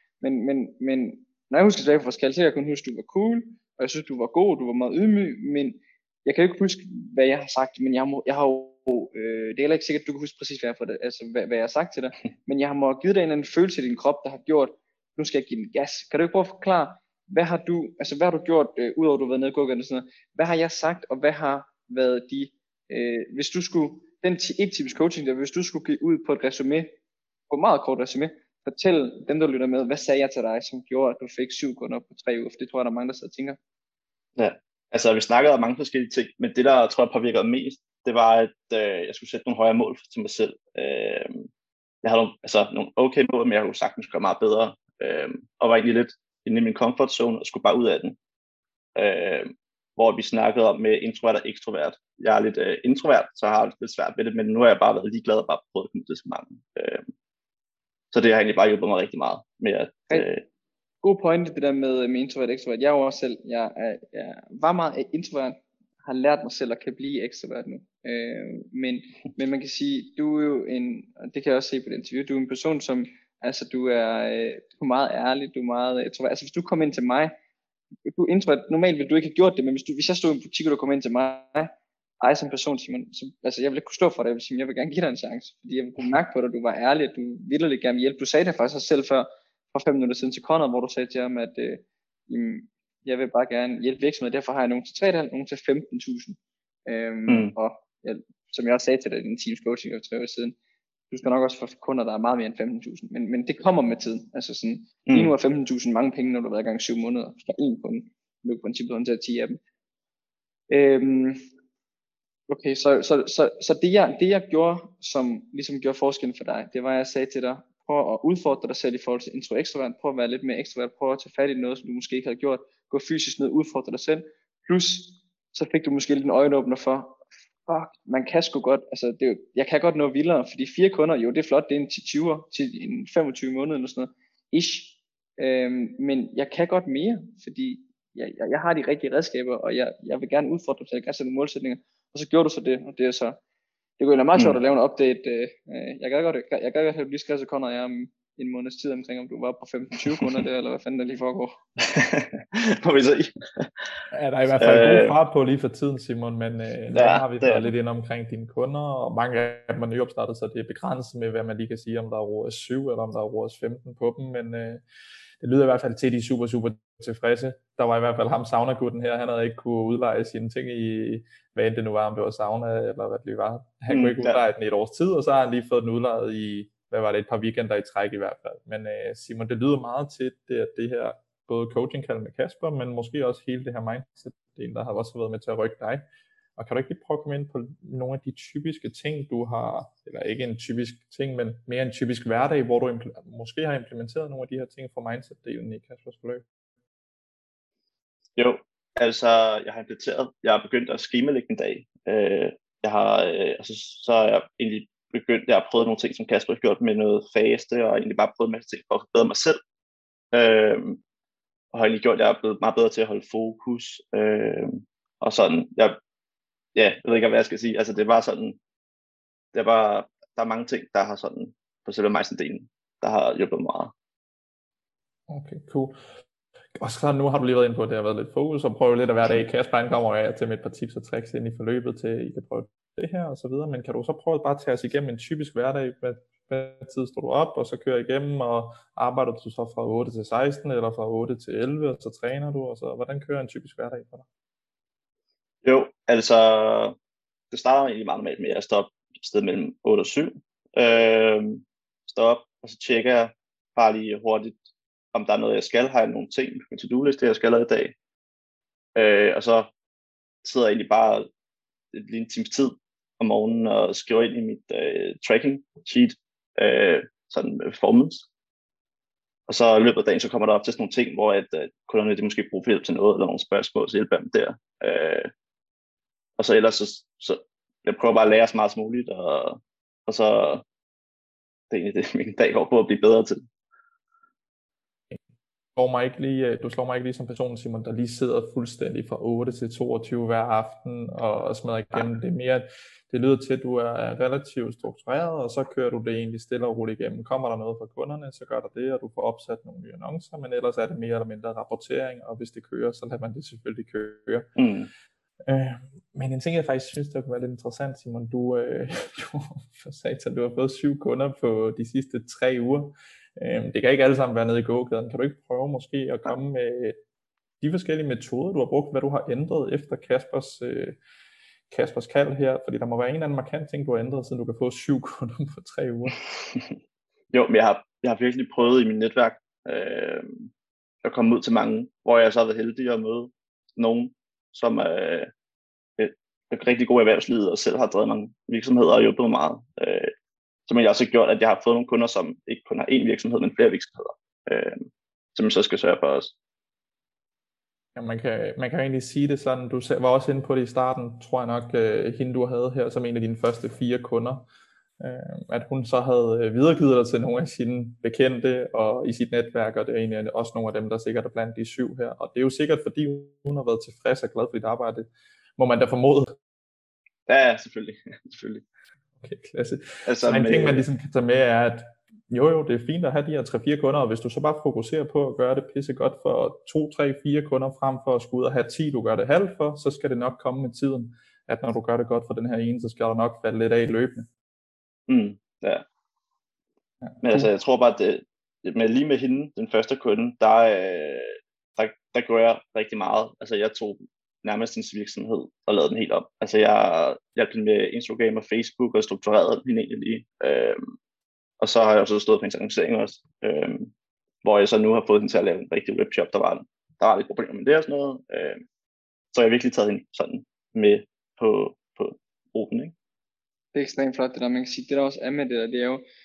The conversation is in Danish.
Men, men, men når jeg husker tilbage fra vores kald, så jeg kun huske, at du var cool, og jeg synes, du var god, du var meget ydmyg, men jeg kan jo ikke huske, hvad jeg har sagt, men jeg har, jeg har jo øh, det er heller ikke sikkert, at du kan huske præcis, hvad jeg, det, altså, hvad, hvad jeg har sagt til dig, men jeg har må givet dig en anden følelse i din krop, der har gjort, nu skal jeg give den gas. Kan du ikke prøve at forklare, hvad har du, altså hvad har du gjort, øh, udover at du har været nede i og sådan noget, hvad har jeg sagt, og hvad har været de, øh, hvis du skulle, den et times coaching der, hvis du skulle give ud på et resume, på et meget kort resume, fortæl dem, der lytter med, hvad sagde jeg til dig, som gjorde, at du fik syv kunder på tre uger, for det tror jeg, der er mange, der sidder og tænker. Ja, altså vi snakkede om mange forskellige ting, men det, der tror jeg påvirkede mest, det var, at øh, jeg skulle sætte nogle højere mål til mig selv. Øh, jeg havde nogle, altså, nogle okay mål, men jeg kunne sagtens gøre meget bedre, øh, og var egentlig lidt inde i min comfort zone og skulle bare ud af den. Øh, hvor vi snakkede om med introvert og ekstrovert. Jeg er lidt øh, introvert, så har jeg lidt svært ved det, men nu har jeg bare været ligeglad og bare prøvet at komme til så mange. Øh, så det har egentlig bare hjulpet mig rigtig meget med at... Øh, God pointe, det der med, med introvert og ekstrovert. Jeg er jo også selv, jeg, er, jeg var meget introvert, har lært mig selv at kan blive ekstrovert nu. Øh, men, men man kan sige, du er jo en, og det kan jeg også se på det interview, du er en person, som, altså du er, øh, du er meget ærlig, du er meget ekstrovert. Altså hvis du kommer ind til mig, du er introvert, normalt ville du ikke have gjort det, men hvis, du, hvis jeg stod i en butik, og du kom ind til mig, ej som person, Simon, så, altså jeg vil ikke kunne stå for dig, jeg vil sige, jeg vil gerne give dig en chance, fordi jeg vil kunne mærke på dig, at du var ærlig, at du ville gerne hjælpe. Du sagde det faktisk selv før, for fem minutter siden til Conrad, hvor du sagde til ham, at øh, jamen, jeg vil bare gerne hjælpe virksomheder, derfor har jeg nogen til 3,5, nogen til 15.000. Øhm, mm. Og ja, som jeg også sagde til dig i din Teams coaching for tre år siden, du skal nok også få kunder, der er meget mere end 15.000, men, men det kommer med tiden. Altså sådan, mm. lige nu er 15.000 mange penge, når du har været i gang 7 måneder, for en kunde, du kan princippet håndtere 10 af dem. Øhm, okay, så, så, så, så det, jeg, det jeg gjorde, som ligesom gjorde forskellen for dig, det var, at jeg sagde til dig, prøv at udfordre dig selv i forhold til intro ekstrovert, prøv at være lidt mere ekstrovert, prøv at tage fat i noget, som du måske ikke havde gjort, gå fysisk ned, udfordre dig selv, plus så fik du måske lidt en øjenåbner for, fuck, man kan sgu godt, altså det, jeg kan godt nå vildere, fordi fire kunder, jo det er flot, det er en til 20 til en 25 måneder eller sådan noget, ish, øhm, men jeg kan godt mere, fordi jeg, jeg, jeg har de rigtige redskaber, og jeg, jeg vil gerne udfordre dig, jeg kan sætte nogle målsætninger, og så gjorde du så det, og det er så, det kunne være meget sjovt mm. at lave en update, øh, øh jeg gad godt, jeg, jeg gad godt have lige skrevet til Conrad, jeg om en måneds tid omkring, om du var på 15-20 kunder der, eller hvad fanden der lige foregår. Må vi se. Ja, der er i hvert fald god øh, fart på lige for tiden, Simon, men øh, ja, har vi været lidt ind omkring dine kunder, og mange af dem er nyopstartet, så det er begrænset med, hvad man lige kan sige, om der er ROAS 7, eller om der er ROAS 15 på dem, men øh, det lyder i hvert fald til, at de er super, super tilfredse. Der var i hvert fald ham sauna her, han havde ikke kunne udleje sine ting i, hvad end det nu var, om det var sauna, eller hvad det var. Han kunne mm, ikke udleje ja. den i et års tid, og så har han lige fået den udlejet i hvad var det, et par weekender i træk i hvert fald. Men øh, Simon, det lyder meget til, det, at det her, både coaching kaldet med Kasper, men måske også hele det her mindset-del, der har også været med til at rykke dig. Og kan du ikke lige prøve at komme ind på nogle af de typiske ting, du har, eller ikke en typisk ting, men mere en typisk hverdag, hvor du måske har implementeret nogle af de her ting fra mindset-delen i Kaspers forløb? Jo, altså jeg har implementeret, jeg har begyndt at skemalægge en dag. Øh, jeg har, øh, altså, så har jeg egentlig begyndte jeg at prøve nogle ting, som Kasper har gjort med noget faste, og egentlig bare prøvet en masse ting for at forbedre mig selv. Øh, og har egentlig gjort, at jeg er blevet meget bedre til at holde fokus. Øh, og sådan, jeg, ja, jeg ved ikke, hvad jeg skal sige. Altså, det var sådan, det var, der er mange ting, der har sådan, på selve delen, der har hjulpet mig meget. Okay, cool også klart, nu har du lige været inde på, at det har været lidt fokus, og prøve lidt at være dag. Kasper, han kommer af til med et par tips og tricks ind i forløbet til, I kan prøve det her og så videre, men kan du så prøve bare tage os igennem en typisk hverdag, hvad, hvad tid står du op, og så kører igennem, og arbejder du så fra 8 til 16, eller fra 8 til 11, og så træner du, og så hvordan kører en typisk hverdag for dig? Jo, altså, det starter egentlig meget normalt med, at jeg står op et sted mellem 8 og 7, øh, står op, og så tjekker jeg bare lige hurtigt, om der er noget, jeg skal, har jeg nogle ting på min to-do-liste, jeg skal lave i dag, øh, og så sidder jeg egentlig bare lige en times tid om morgenen og skriver ind i mit øh, tracking sheet, øh, sådan performance. Og så i løbet af dagen, så kommer der op til sådan nogle ting, hvor at, at kunderne de måske bruger hjælp til noget, eller nogle spørgsmål, så hjælper dem der. Øh, og så ellers, så, så jeg prøver bare at lære så meget som muligt, og, og så det er egentlig det, min dag går på at blive bedre til slår mig ikke lige, øh, du slår mig ikke lige som person, Simon, der lige sidder fuldstændig fra 8 til 22 hver aften og smadrer igennem. Det er mere, det lyder til, at du er relativt struktureret, og så kører du det egentlig stille og roligt igennem. Kommer der noget fra kunderne, så gør der det, og du får opsat nogle nye annoncer, men ellers er det mere eller mindre rapportering, og hvis det kører, så lader man det selvfølgelig køre. Mm. Øh, men en ting, jeg faktisk synes, der kunne være lidt interessant, Simon, du, øh, du, for satan, du har fået syv kunder på de sidste tre uger. Øh, det kan ikke alle sammen være nede i gågaden. Kan du ikke prøve måske at komme med de forskellige metoder, du har brugt, hvad du har ændret efter Kaspers, øh, Kaspers kald her? Fordi der må være en eller anden markant ting, du har ændret, siden du kan få syv kunder på tre uger. jo, men jeg har, jeg har virkelig prøvet i mit netværk øh, at komme ud til mange, hvor jeg så har været heldig at møde nogen, som er, er, rigtig gode i erhvervslivet og selv har drevet mange virksomheder og hjulpet mig meget. Øh, som har også gjort, at jeg har fået nogle kunder, som ikke kun har én virksomhed, men flere virksomheder, øh, som jeg så skal sørge for os. Ja, man kan, man kan egentlig sige det sådan, du var også inde på det i starten, tror jeg nok, øh, hende du havde her som en af dine første fire kunder, øh, at hun så havde øh, videregivet dig til nogle af sine bekendte og i sit netværk, og det er egentlig også nogle af dem, der sikkert er blandt de syv her. Og det er jo sikkert, fordi hun har været tilfreds og glad for dit arbejde, må man da formode. Ja, selvfølgelig. selvfølgelig. Okay, klasse. Altså, så en med... ting, man ligesom kan tage med, er, at jo jo, det er fint at have de her 3-4 kunder, og hvis du så bare fokuserer på at gøre det pisse godt for 2, 3, 4 kunder frem for at skulle ud og have 10, du gør det halvt for, så skal det nok komme med tiden, at når du gør det godt for den her ene, så skal der nok falde lidt af løbende. Mm, ja. ja. Men altså, jeg tror bare, at det, med, lige med hende, den første kunde, der, øh, der, der gør jeg rigtig meget. Altså, jeg tog nærmest hendes virksomhed og lavet den helt op. Altså jeg hjalp hende med Instagram og Facebook og struktureret den egentlig lige. Øhm, og så har jeg også stået på hendes annoncering også, øhm, hvor jeg så nu har fået hende til at lave en rigtig webshop, der var, der var lidt problemer med det og sådan noget. Øhm, så jeg har virkelig taget hende sådan med på, på ruten, ikke? Det er ekstremt flot, det der, man kan sige, det der også er med det der, det er jo,